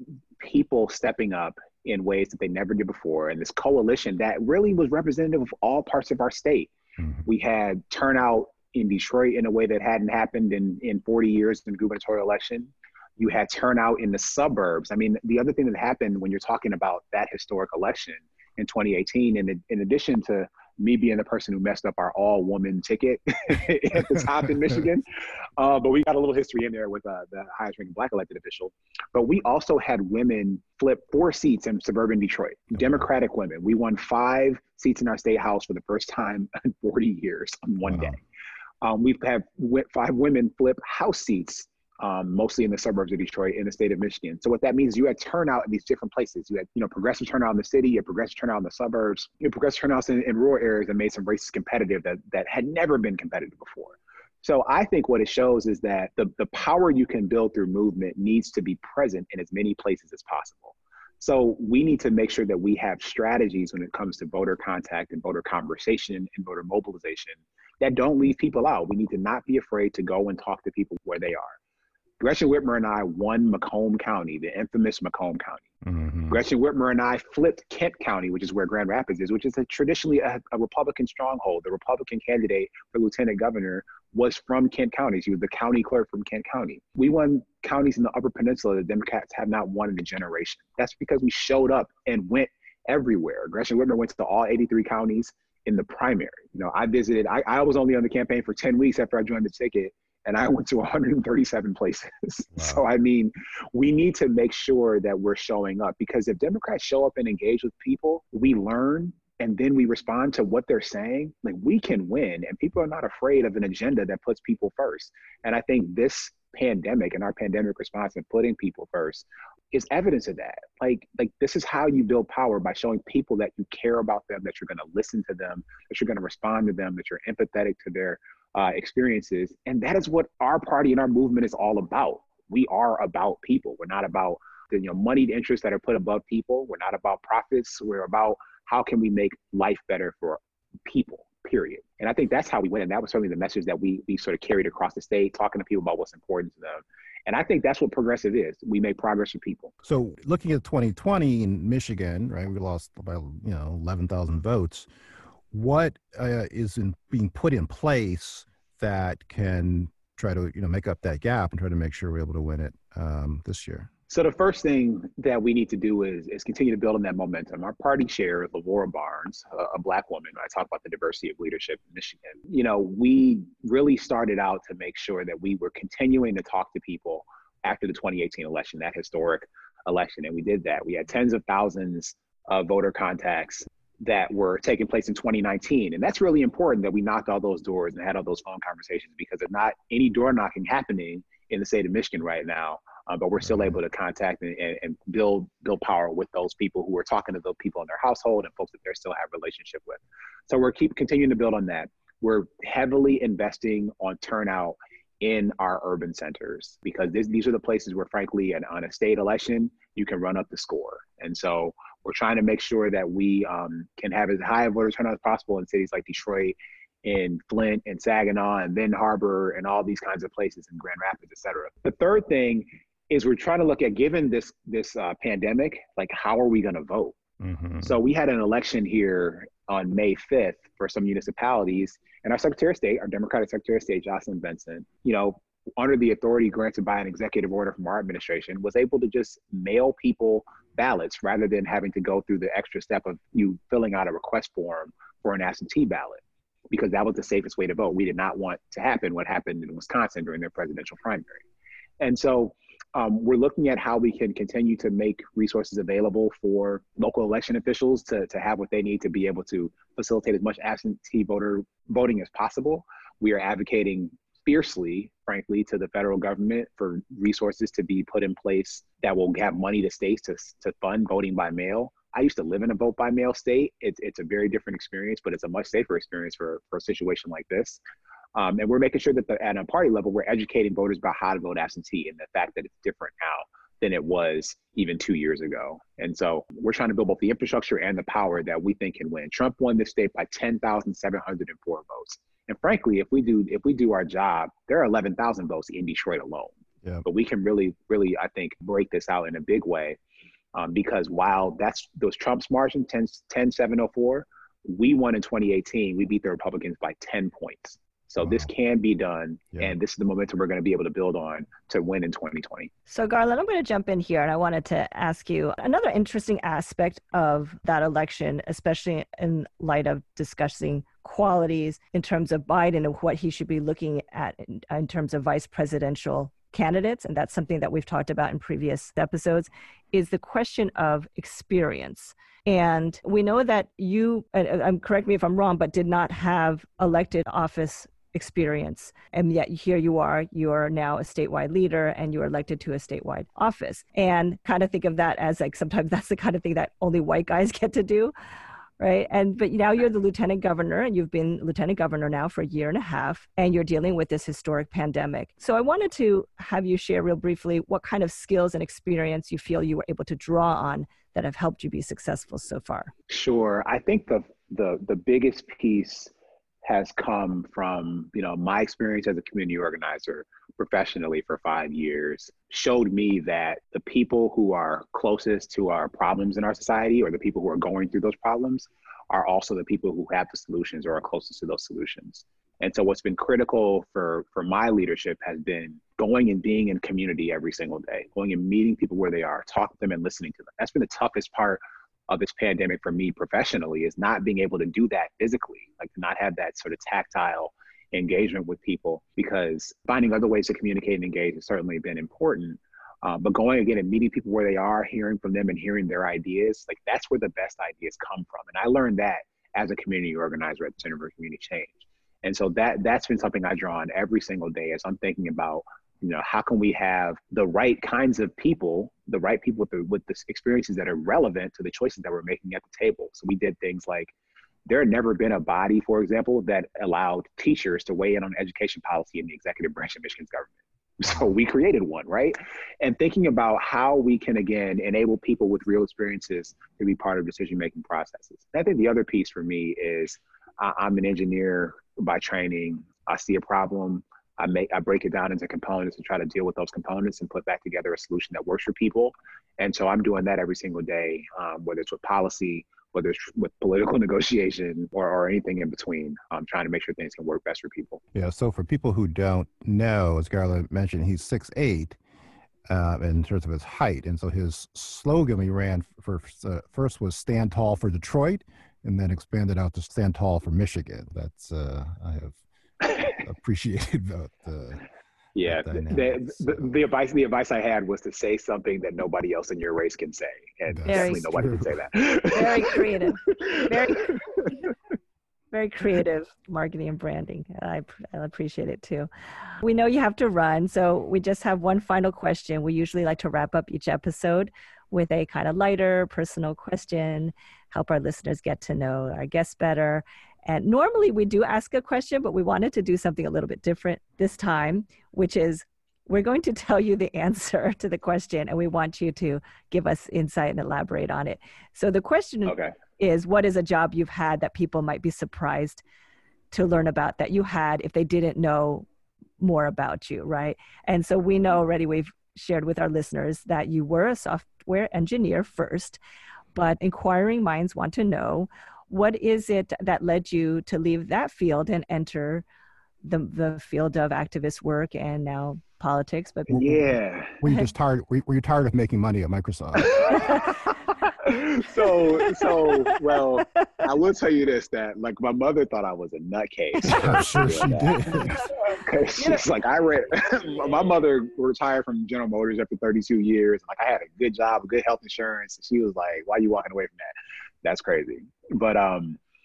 people stepping up in ways that they never did before, and this coalition that really was representative of all parts of our state. Mm-hmm. We had turnout in Detroit in a way that hadn't happened in, in 40 years in the gubernatorial election you had turnout in the suburbs. I mean, the other thing that happened when you're talking about that historic election in 2018, in, in addition to me being the person who messed up our all woman ticket at the top in Michigan. Uh, but we got a little history in there with uh, the highest ranking black elected official. But we also had women flip four seats in suburban Detroit, Democratic women. We won five seats in our state house for the first time in 40 years on one wow. day. Um, we've had five women flip house seats um, mostly in the suburbs of Detroit in the state of Michigan. So what that means, is you had turnout in these different places. You had, you know, progressive turnout in the city, you had progressive turnout in the suburbs, you had progressive turnouts in, in rural areas that made some races competitive that, that had never been competitive before. So I think what it shows is that the, the power you can build through movement needs to be present in as many places as possible. So we need to make sure that we have strategies when it comes to voter contact and voter conversation and voter mobilization that don't leave people out. We need to not be afraid to go and talk to people where they are. Gretchen Whitmer and I won Macomb County, the infamous Macomb County. Mm-hmm. Gretchen Whitmer and I flipped Kent County, which is where Grand Rapids is, which is a, traditionally a, a, Republican stronghold. The Republican candidate for lieutenant governor was from Kent County. She was the county clerk from Kent County. We won counties in the Upper Peninsula that Democrats have not won in a generation. That's because we showed up and went everywhere. Gretchen Whitmer went to all 83 counties in the primary. You know, I visited, I, I was only on the campaign for 10 weeks after I joined the ticket and I went to 137 places. Wow. So, I mean, we need to make sure that we're showing up because if Democrats show up and engage with people, we learn and then we respond to what they're saying, like we can win. And people are not afraid of an agenda that puts people first. And I think this pandemic and our pandemic response and putting people first is evidence of that. Like, like this is how you build power by showing people that you care about them, that you're going to listen to them, that you're going to respond to them, that you're empathetic to their uh, experiences, and that is what our party and our movement is all about. We are about people. We're not about the you know moneyed interests that are put above people. We're not about profits. We're about how can we make life better for people. Period. And I think that's how we went. And that was certainly the message that we we sort of carried across the state, talking to people about what's important to them and I think that's what progressive is. We make progress for people. So looking at 2020 in Michigan, right, we lost about, you know, 11,000 votes. What uh, is in, being put in place that can try to, you know, make up that gap and try to make sure we're able to win it um, this year? So the first thing that we need to do is is continue to build on that momentum. Our party chair, Lavora Barnes, a, a black woman, I talk about the diversity of leadership in Michigan. You know, we really started out to make sure that we were continuing to talk to people after the 2018 election, that historic election, and we did that. We had tens of thousands of voter contacts that were taking place in 2019. And that's really important that we knocked all those doors and had all those phone conversations because there's not any door knocking happening in the state of Michigan right now uh, but we're still able to contact and, and, build build power with those people who are talking to those people in their household and folks that they still have relationship with. So we're keep continuing to build on that. We're heavily investing on turnout in our urban centers because this, these are the places where, frankly, an, on a state election, you can run up the score. And so we're trying to make sure that we um, can have as high a voter turnout as possible in cities like Detroit and Flint and Saginaw and Benton Harbor and all these kinds of places in Grand Rapids, et cetera. The third thing is we're trying to look at given this this uh, pandemic, like how are we going to vote? Mm-hmm. So we had an election here on May 5th for some municipalities, and our Secretary of State, our Democratic Secretary of State, Jocelyn Benson, you know, under the authority granted by an executive order from our administration, was able to just mail people ballots rather than having to go through the extra step of you filling out a request form for an absentee ballot because that was the safest way to vote. We did not want to happen what happened in Wisconsin during their presidential primary. And so um, we're looking at how we can continue to make resources available for local election officials to, to have what they need to be able to facilitate as much absentee voter voting as possible. We are advocating fiercely, frankly, to the federal government for resources to be put in place that will have money to states to, to fund voting by mail. I used to live in a vote by mail state. It's, it's a very different experience, but it's a much safer experience for, for a situation like this. Um, and we're making sure that the, at a party level, we're educating voters about how to vote absentee and the fact that it's different now than it was even two years ago. And so we're trying to build both the infrastructure and the power that we think can win. Trump won this state by 10,704 votes. And frankly, if we do if we do our job, there are 11,000 votes in Detroit alone. Yeah. But we can really, really, I think, break this out in a big way. Um, because while that's those Trump's margin 10, 10 704, we won in 2018. We beat the Republicans by 10 points. So wow. this mm-hmm. can be done, yeah. and this is the momentum we're going to be able to build on to win in 2020. So Garlin, I'm going to jump in here, and I wanted to ask you another interesting aspect of that election, especially in light of discussing qualities in terms of Biden and what he should be looking at in, in terms of vice presidential candidates, and that's something that we've talked about in previous episodes, is the question of experience. And we know that you, and correct me if I'm wrong, but did not have elected office experience. And yet here you are, you are now a statewide leader and you are elected to a statewide office. And kind of think of that as like sometimes that's the kind of thing that only white guys get to do. Right. And but now you're the lieutenant governor and you've been lieutenant governor now for a year and a half and you're dealing with this historic pandemic. So I wanted to have you share real briefly what kind of skills and experience you feel you were able to draw on that have helped you be successful so far. Sure. I think the the the biggest piece has come from you know my experience as a community organizer professionally for five years showed me that the people who are closest to our problems in our society or the people who are going through those problems are also the people who have the solutions or are closest to those solutions. And so what's been critical for for my leadership has been going and being in community every single day going and meeting people where they are talking to them and listening to them. That's been the toughest part of this pandemic for me professionally is not being able to do that physically, like not have that sort of tactile engagement with people because finding other ways to communicate and engage has certainly been important. Um, but going again and meeting people where they are, hearing from them and hearing their ideas, like that's where the best ideas come from. And I learned that as a community organizer at the Center for Community Change. And so that that's been something I draw on every single day as I'm thinking about you know, how can we have the right kinds of people, the right people with the, with the experiences that are relevant to the choices that we're making at the table? So we did things like there had never been a body, for example, that allowed teachers to weigh in on education policy in the executive branch of Michigan's government. So we created one, right? And thinking about how we can again enable people with real experiences to be part of decision making processes. I think the other piece for me is I'm an engineer by training. I see a problem. I make I break it down into components and try to deal with those components and put back together a solution that works for people. And so I'm doing that every single day, um, whether it's with policy, whether it's with political negotiation or, or anything in between. I'm trying to make sure things can work best for people. Yeah. So for people who don't know, as Garlin mentioned, he's six eight. Uh, in terms of his height, and so his slogan he ran for uh, first was "Stand tall for Detroit," and then expanded out to "Stand tall for Michigan." That's uh, I have appreciated about the yeah the, the, the, the, advice the advice i had was to say something that nobody else in your race can say and very definitely nobody can say that. Very creative. Very very creative marketing and branding. I, I appreciate it too. We know you have to run so we just have one final question. We usually like to wrap up each episode with a kind of lighter personal question help our listeners get to know our guests better and normally we do ask a question, but we wanted to do something a little bit different this time, which is we're going to tell you the answer to the question and we want you to give us insight and elaborate on it. So the question okay. is what is a job you've had that people might be surprised to learn about that you had if they didn't know more about you, right? And so we know mm-hmm. already we've shared with our listeners that you were a software engineer first, but inquiring minds want to know what is it that led you to leave that field and enter the the field of activist work and now politics but yeah. Were you just tired were you tired of making money at microsoft? So so well i will tell you this that like my mother thought i was a nutcase. I'm sure she did. She's like i read my mother retired from general motors after 32 years like i had a good job good health insurance and she was like why are you walking away from that that's crazy. But um,